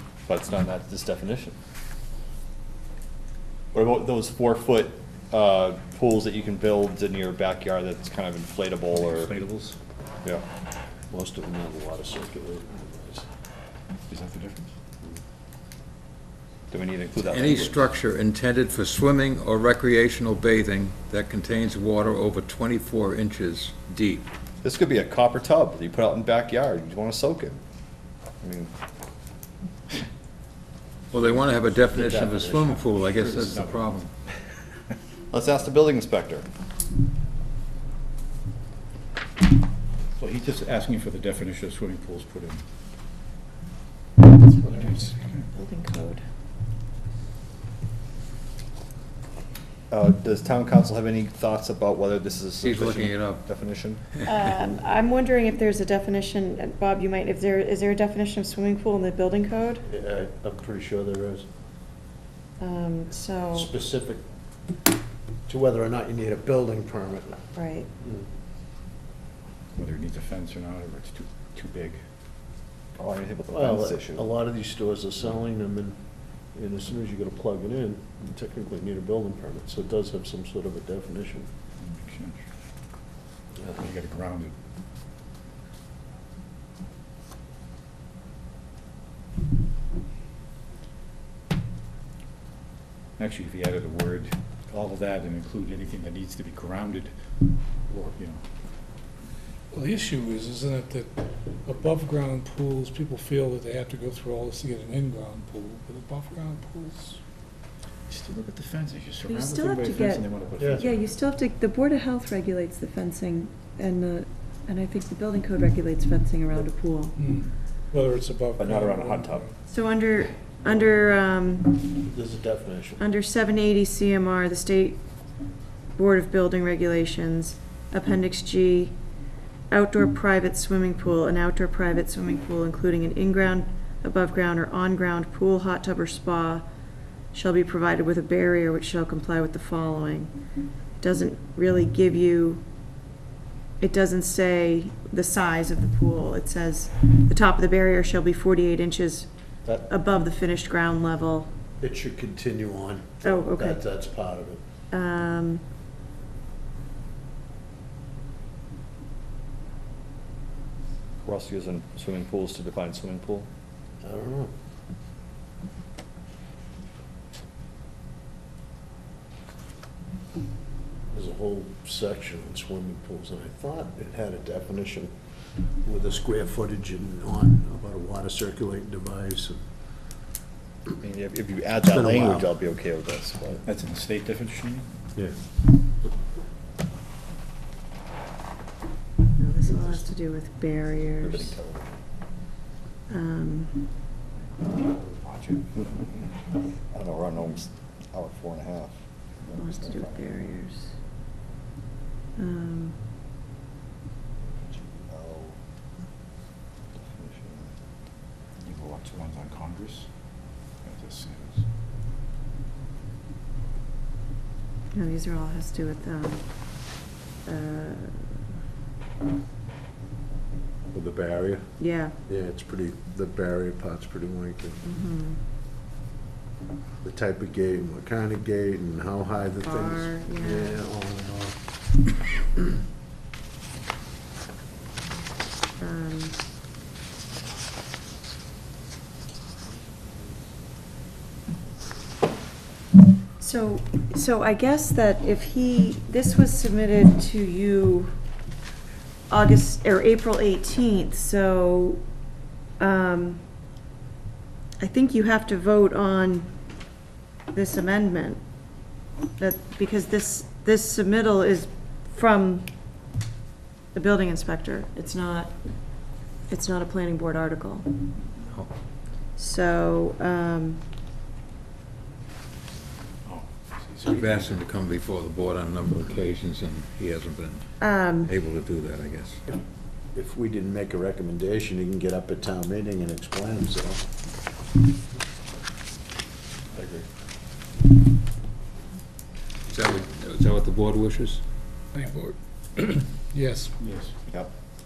but it's not in that, this definition. What about those four-foot, uh, pools that you can build in your backyard that's kind of inflatable or, Inflatables? yeah, Most of them have water circulating. Is that the difference? do we need to include that? Any language? structure intended for swimming or recreational bathing that contains water over 24 inches deep. This could be a copper tub that you put out in the backyard, you wanna soak it. I mean, Well, they want to have a definition of a swimming pool, I guess that's the problem. let's ask the building inspector. So he's just asking for the definition of swimming pools put in. It's- Building code. Uh, does town council have any thoughts about whether this is a He's looking it sufficient up. definition? Um, I'm wondering if there's a definition, and Bob, you might, if there, is there a definition of swimming pool in the building code? Yeah, I- I'm pretty sure there is. Um, so, Specific to whether or not you need a building permit. right, Whether it needs a fence or not, or it's too, too big. Oh, I didn't think about the Well, fence issue. a lot of these stores are selling them, and, and as soon as you go to plug it in, you technically need a building permit, so it does have some sort of a definition. Makes sense. You gotta ground it. Actually, if you added a word, all of that, and include anything that needs to be grounded, or, you know, Well, the issue is, isn't it that above-ground pools, people feel that they have to go through all this to get an in-ground pool, but above-ground pools, you still look at the fence, if you surround the still thing have by a to fence get- and they wanna put a Yeah. fence. yeah, you still have to, the Board of Health regulates the fencing, and the, and I think the building code regulates fencing around a pool. whether it's above. Hmm. But not around a hot tub. So under, under, um, There's a definition. Under 780 CMR, the State Board of Building Regulations, Appendix G, outdoor private swimming pool, an outdoor private swimming pool including an in-ground, above-ground, or on-ground pool, hot tub, or spa shall be provided with a barrier which shall comply with the following. Doesn't really give you, it doesn't say the size of the pool. It says, the top of the barrier shall be 48 inches That, above the finished ground level. it should continue on. Oh, okay. That, that's part of it. Um, We're also using swimming pools to define swimming pool. I don't know. There's a whole section on swimming pools, and I thought it had a definition with a square footage and on, about a water circulating device. I mean, if, if you add It's that been a while. language, I'll be okay with this, but. That's in the state definition? Yeah. no, this all has to do We're with getting barriers. television. Um, Watch it. I don't know, we're on almost hour four and a half. all has to do with barriers. Um, Oh. Definition. You go watch the ones on Congress? Yeah, this is- no, these are all has to do with, um, uh, With the barrier? yeah. Yeah, it's pretty, the barrier part's pretty lengthy. mhm. The type of gate, and what kind of gate, and how high the Bar, things. yeah. all in all. Um, So, so I guess that if he, this was submitted to you August, or April 18th, so um, I think you have to vote on this amendment, that, because this, this submittal is from the building inspector. It's not, it's not a planning board article. So, um, Oh, see, so I've asked him to come before the board on a number of occasions, and he hasn't been um, able to do that, I guess. If we didn't make a recommendation, he can get up at town meeting and explain himself. I agree. Is that what- is that what the board wishes? Planning board. Yes, Yes. Yep.